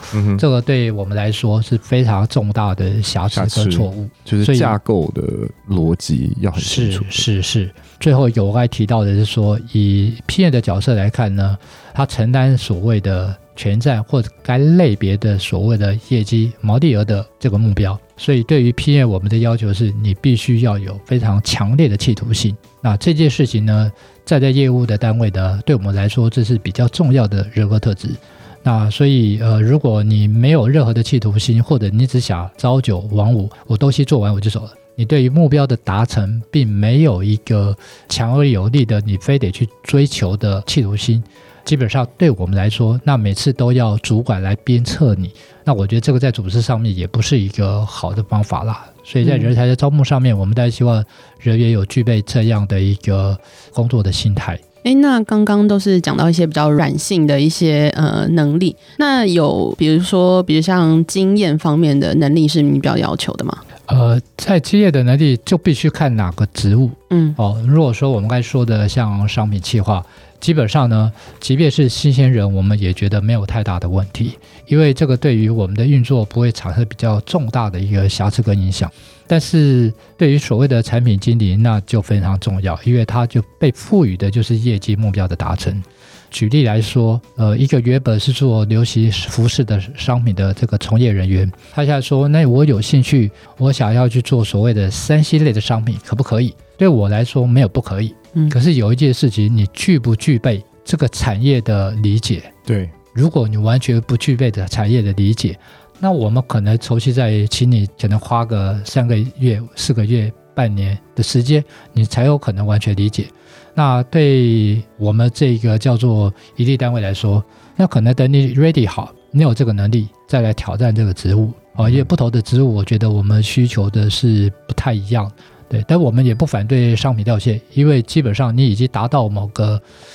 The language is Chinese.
嗯，这个对我们来说是非常重大的瑕疵和错误，就是架构的逻辑要很清楚。是是是。最后有我刚才提到的是说，以 P N 的角色来看呢，他承担所谓的全站或者该类别的所谓的业绩毛利额的这个目标。所以对于 PM，我们的要求是你必须要有非常强烈的企图心。那这件事情呢，在在业务的单位呢，对我们来说这是比较重要的人格特质。那所以呃，如果你没有任何的企图心，或者你只想朝九晚五，我东西做完我就走了，你对于目标的达成并没有一个强而有力的，你非得去追求的企图心。基本上对我们来说，那每次都要主管来鞭策你，那我觉得这个在组织上面也不是一个好的方法啦。所以在人才的招募上面，嗯、我们大家希望人员有具备这样的一个工作的心态。诶，那刚刚都是讲到一些比较软性的一些呃能力，那有比如说，比如像经验方面的能力是你比较要求的吗？呃，在经验的能力就必须看哪个职务。嗯，哦，如果说我们刚才说的像商品企划。基本上呢，即便是新鲜人，我们也觉得没有太大的问题，因为这个对于我们的运作不会产生比较重大的一个瑕疵跟影响。但是对于所谓的产品经理，那就非常重要，因为他就被赋予的就是业绩目标的达成。举例来说，呃，一个原本是做流行服饰的商品的这个从业人员，他现在说，那我有兴趣，我想要去做所谓的三 C 类的商品，可不可以？对我来说，没有不可以。嗯，可是有一件事情，你具不具备这个产业的理解？对，如果你完全不具备的产业的理解，那我们可能重新再请你，可能花个三个月、四个月、半年的时间，你才有可能完全理解。那对我们这个叫做一力单位来说，那可能等你 ready 好，你有这个能力，再来挑战这个职务哦，因为不同的职务，我觉得我们需求的是不太一样。对，但我们也不反对商品掉线，因为基本上你已经达到某个